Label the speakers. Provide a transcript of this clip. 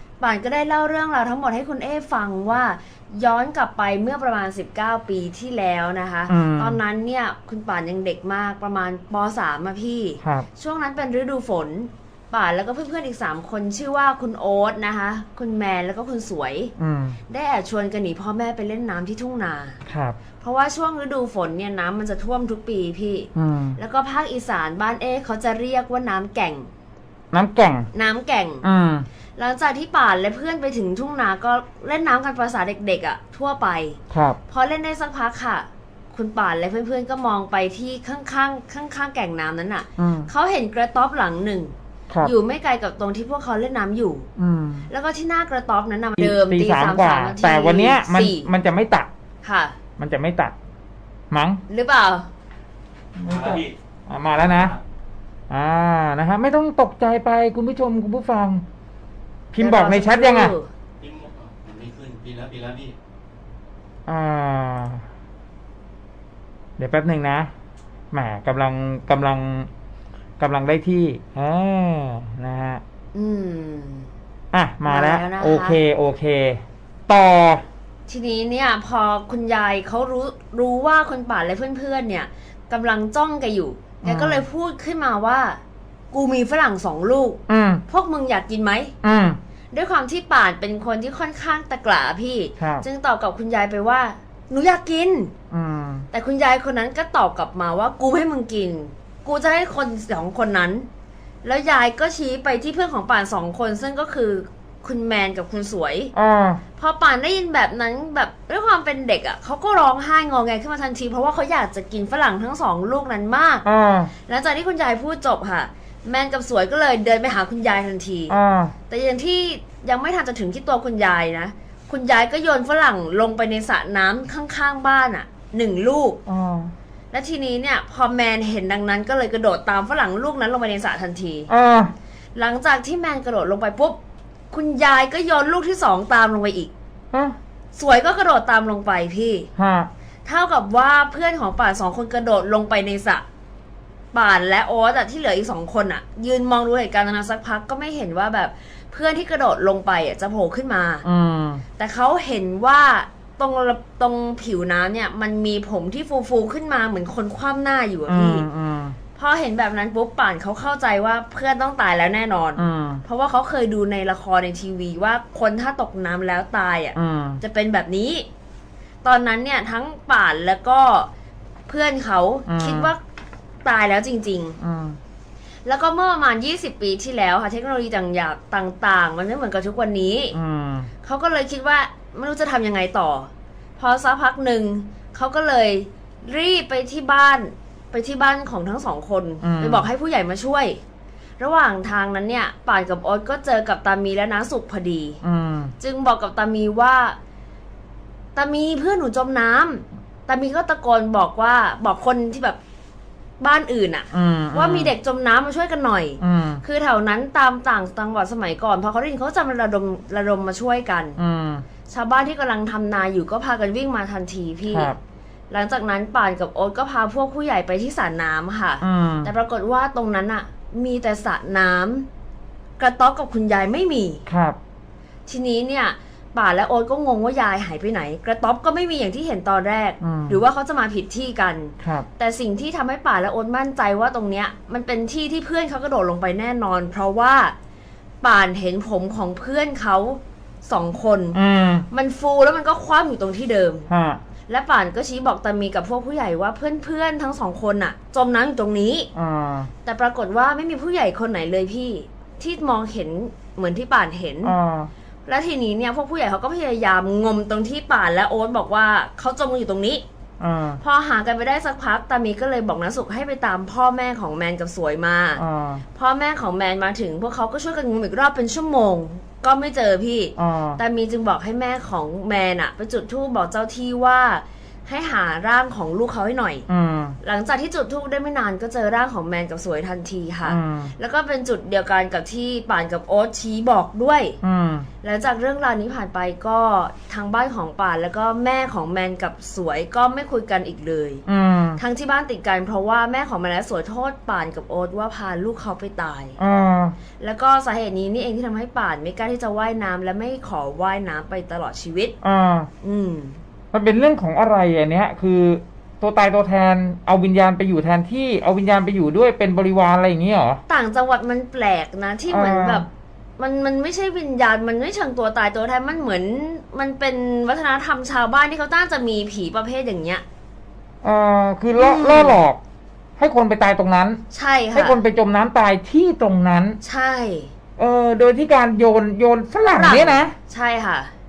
Speaker 1: ป่านก็ได้เล่าเรื่องราวทั้งหมดให้คุณเอฟังว่า ย้อนกลับไปเมื่อประมาณ 19 ปีที่แล้วนะคะ
Speaker 2: อืม
Speaker 1: ตอนนั้นเนี่ยคุณป่านยังเด็กมากประมาณป .3 มาพี่
Speaker 2: ครับ
Speaker 1: ช่วงนั้นเป็นฤดูฝน ป่านแล้วก็เพื่อนๆอีก 3 คนชื่อว่าคุณโอ๊ตนะคะ คุณแมนแล้วก็คุณสวย
Speaker 2: อืม
Speaker 1: ได้แอบชวนกันหนีพ่อแม่ไปเล่นน้ำที่ทุ่งนา
Speaker 2: ครับ
Speaker 1: เพราะว่าช่วงฤดูฝนเนี่ยน้ำมันจะท่วมทุกปีพี่
Speaker 2: อืม
Speaker 1: แล้วก็ภาคอีสานบ้านเอ๊เขาจะเรียกว่าน้ำแก่ง
Speaker 2: น้ำแก่ง
Speaker 1: น้ำแก่ง
Speaker 2: อืม
Speaker 1: หลังจากที่ป่านและเพื่อนไปถึงทุ่งนาก็เล่นน้ำกันภาษาเด็กๆอะ่ะ ทั่วไป
Speaker 2: ครับ
Speaker 1: พอเล่นได้สักพักค่ะ คุณป่านและเพื่อนๆก็มองไปที่ข้างๆข้างๆแก่งน้ำนั้นอะ
Speaker 2: อืม
Speaker 1: เขาเห็นกระต๊อบหลังหนึ่ง
Speaker 2: ครับ
Speaker 1: อยู่ไม่ไกลกับตรงที่พวกเขาเล่นน้ำอยู่
Speaker 2: อืม
Speaker 1: แล้วก็ที่หน้ากระต๊อบนั้นนะเดิม
Speaker 2: ตี
Speaker 1: ตี
Speaker 2: สาม
Speaker 1: สาม
Speaker 2: กว่า
Speaker 1: สามนาที
Speaker 2: แต่วันเนี้ยมัน
Speaker 1: สี่
Speaker 2: มันจะไม่ตัด
Speaker 1: ค่ะ
Speaker 2: มันจะไม่ตัด มั้ง
Speaker 1: หรือเปล่า
Speaker 2: ไม่ตัดอะมาแล้วนะ อ่านะฮะไม่ต้องตกใจไปคุณผู้ชมคุณผู้ฟัง พิมพ์บอกในแชทยังอะ
Speaker 3: พิมพ์มันไม่ขึ้นปีแล้วปีแล้วพี่
Speaker 2: อ่า เดี๋ยวแป๊บหนึ่งนะแหมกำลังกำลัง กำลังได้ที่อ่านะฮะ
Speaker 1: อืม
Speaker 2: อะมาแล้ว
Speaker 1: มาแล้วนะคะ
Speaker 2: โอเคโอเค ต่อ
Speaker 1: ทีนี้เนี่ยพอคุณยายเขารู้รู้ว่าคุณป่านและเพื่อนๆเนี่ยกำลังจ้องแกอยู่แก
Speaker 2: อืม
Speaker 1: ก็เลยพูดขึ้นมาว่า กูมีฝรั่งสองลูก
Speaker 2: อืม
Speaker 1: พวกมึงอยากกินไหม
Speaker 2: อืม
Speaker 1: ด้วยความที่ป่านเป็นคนที่ค่อนข้างตะกละพี่
Speaker 2: ครับ
Speaker 1: จึงตอบกับคุณยายไปว่า หนูอยากกิน
Speaker 2: อืม
Speaker 1: แต่คุณยายคนนั้นก็ตอบกลับมาว่ากูไม่ให้มึงกิน กูจะให้คนสองคนนั้น แล้วยายก็ชี้ไปที่เพื่อนของป่านสองคน ซึ่งก็คือคุณแมนกับคุณสวย
Speaker 2: อ่า
Speaker 1: พอป่านได้ยินแบบนั้นแบบด้วยความเป็นเด็กอะ่ะเขาก็ร้องไห้งอแงขึ้นมาทันที เพราะว่าเขาอยากจะกินฝรั่งทั้งสองลูกนั้นมาก
Speaker 2: อ่า
Speaker 1: หลังจากที่คุณยายพูดจบค่ะ แมนกับสวยก็เลยเดินไปหาคุณยายทันที
Speaker 2: อ่า
Speaker 1: แต่ยังที่ยังไม่ทันจะถึงที่ตัวคุณยายนะ คุณยายก็โยนฝรั่งลงไปในสระน้ำข้างๆบ้านอะ่ะหนึ่งลูก
Speaker 2: อ่า
Speaker 1: และทีนี้เนี่ยพอแมนเห็นดังนั้นก็เลยกระโดดตามฝรั่งลูกนั้นลงไปในสระทันที
Speaker 2: อ่า
Speaker 1: หลังจากที่แมนกระโดดลงไปปุ๊บ คุณยายก็โยนลูกที่สองตามลงไปอีก
Speaker 2: อะ
Speaker 1: สวยก็กระโดดตามลงไปพี่
Speaker 2: ฮะ
Speaker 1: เท่ากับว่าเพื่อนของป่านสองคนกระโดดลงไปในสระป่านและโอ๊ตอะที่เหลืออีกสองคนอะยืนมองดูเหตุการณ์นั้นสักพักก็ไม่เห็นว่าแบบเพื่อนที่กระโดดลงไปอะจะโผล่ขึ้นมา
Speaker 2: อืม
Speaker 1: แต่เขาเห็นว่า ตรงระตรงผิวน้ำเนี่ย มันมีผมที่ฟูๆขึ้นมาเหมือนคนคว่ำหน้าอยู่อะ
Speaker 2: อื
Speaker 1: พี่
Speaker 2: มอืม
Speaker 1: พอเห็นแบบนั้นปุ๊บป่านเขาเข้าใจว่าเพื่อนต้องตายแล้วแน่นอน
Speaker 2: อืม
Speaker 1: เพราะว่าเขาเคยดูในละครในทีวีว่าคนถ้าตกน้ำแล้วตายอะ
Speaker 2: อืม
Speaker 1: จะเป็นแบบนี้ ตอนนั้นเนี่ยทั้งป่านแล้วก็เพื่อนเขา
Speaker 2: อืม
Speaker 1: คิดว่าตายแล้วจริง
Speaker 2: อืม
Speaker 1: ๆ แล้วก็เมื่อประมาณ 20 ปีที่แล้วค่ะ เทคโนโลยีต่างๆต่าง ๆ มันไม่เหมือนกับทุกวันนี้
Speaker 2: อืม
Speaker 1: เขาก็เลยคิดว่า ไม่รู้จะทำยังไงต่อ พอสักพักหนึ่งเขาก็เลยรีบไปที่บ้านไปที่บ้านของทั้งสองคน
Speaker 2: อืม
Speaker 1: ไปบอกให้ผู้ใหญ่มาช่วย ระหว่างทางนั้นเนี่ยป่านกับโอ๊ตก็เจอกับตามีและน้าสุขพอดี
Speaker 2: อืม
Speaker 1: จึงบอกกับตามีว่าตามีเพื่อนหนูจมน้ำตามีก็ตะโกนบอกว่าบอกคนที่แบบบ้านอื่นอะ
Speaker 2: อืม
Speaker 1: ว่ามีเด็กจมน้ำมาช่วยกันหน่อย
Speaker 2: อืม
Speaker 1: คือแถวนั้นตามต่างจังหวัดสมัยก่อนพอเขาได้ยินเขาจะมาระดมระดมมาช่วยกัน
Speaker 2: อืม
Speaker 1: ชาวบ้านที่กำลังทำนาอยู่ก็พากันวิ่งมาทันทีพี่
Speaker 2: ครับ
Speaker 1: หลังจากนั้นป่านกับโอ๊ตก็พาพวกผู้ใหญ่ไปที่สระน้ำค่ะ
Speaker 2: อืม
Speaker 1: แต่ปรากฏว่าตรงนั้นอะมีแต่สระน้ำกระต๊อบกับคุณยายไม่มี
Speaker 2: ครับ
Speaker 1: ทีนี้เนี่ยป่าและโอ๊ตก็งงว่ายายหายไปไหน กระต๊อบก็ไม่มีอย่างที่เห็นตอนแรก
Speaker 2: อืม
Speaker 1: หรือว่าเขาจะมาผิดที่กัน
Speaker 2: ครับ
Speaker 1: แต่สิ่งที่ทำให้ป่าและโอ๊ตมั่นใจว่าตรงเนี้ย มันเป็นที่ที่เพื่อนเขากระโดดลงไปแน่นอน เพราะว่าป่านเห็นผมของเพื่อนเขา สองคน
Speaker 2: อืม
Speaker 1: มันฟูแล้วมันก็คว่ำอยู่ตรงที่เดิม
Speaker 2: ฮะ
Speaker 1: และป่านก็ชี้บอกตามีกับพวกผู้ใหญ่ว่าเพื่อนๆทั้งสองคนน่ะ จมน้ำอยู่ตรงนี้
Speaker 2: อ่า
Speaker 1: แต่ปรากฏว่าไม่มีผู้ใหญ่คนไหนเลยพี่ ที่มองเห็นเหมือนที่ป่านเห็น
Speaker 2: อ่า
Speaker 1: และทีนี้เนี่ยพวกผู้ใหญ่เขาก็พยายามงมตรงที่ป่านและโอ๊ตบอกว่าเขาจมกันอยู่ตรงนี้
Speaker 2: อ่า
Speaker 1: พอหากันไปได้สักพักตามีก็เลยบอกนาสุกให้ไปตามพ่อแม่ของแมนกับสวยมา
Speaker 2: อ่า
Speaker 1: พ่อแม่ของแมนมาถึง พวกเขาก็ช่วยกันงมอีกรอบเป็นชั่วโมง ก็ไม่เจอพี่
Speaker 2: อ่า
Speaker 1: ตามีจึงบอกให้แม่ของแมนอะไปจุดธูปบอกเจ้าที่ว่า ให้หาร่างของลูกเขาให้หน่อย
Speaker 2: อืม
Speaker 1: หลังจากที่จุดธูปได้ไม่นานก็เจอร่างของแมนกับสวยทันทีค่ะ
Speaker 2: อืม
Speaker 1: แล้วก็เป็นจุดเดียวกันกับที่ป่านกับโอ๊ตชี้บอกด้วย
Speaker 2: อืม
Speaker 1: หลังจากเรื่องราวนี้ผ่านไปก็ทางบ้านของป่านแล้วก็แม่ของแมนกับสวยก็ไม่คุยกันอีกเลย
Speaker 2: อืม
Speaker 1: ทั้งที่บ้านติดกันเพราะว่าแม่ของแมนและสวยโทษป่านกับโอ๊ตว่าพาลูกเขาไปตาย
Speaker 2: อ่า
Speaker 1: แล้วก็สาเหตุนี้นี่เองที่ทำให้ป่านไม่กล้าที่จะว่ายน้ำและไม่ขอว่ายน้ำไปตลอดชีวิต
Speaker 2: อ่า
Speaker 1: อืม
Speaker 2: มันเป็นเรื่องของอะไรอันเนี้ย คือตัวตายตัวแทนเอาวิญญาณไปอยู่แทนที่เอาวิญญาณไปอยู่ด้วยเป็นบริวารอะไรอย่างนี้เหรอ
Speaker 1: ต่างจังหวัดมันแปลกนะที่เหมือน
Speaker 2: อ่า
Speaker 1: แบบ มันมันไม่ใช่วิญญาณมันไม่เชิงตัวตายตัวแทนมันเหมือน มันเป็นวัฒนธรรมชาวบ้านที่เขาต้าจะมีผีประเภทอย่างเงี้ย
Speaker 2: อ่าคือล่อ
Speaker 1: อืม
Speaker 2: ล่อหลอก ให้คนไปตายตรงนั้น
Speaker 1: ใช่
Speaker 2: ให้
Speaker 1: ค่ะ
Speaker 2: คนไปจมน้ำตายที่ตรงนั้น
Speaker 1: ใช่
Speaker 2: เออโดยที่การโยนโยนฝรั่งเนี่ยนะ
Speaker 1: ใช่ค่ะ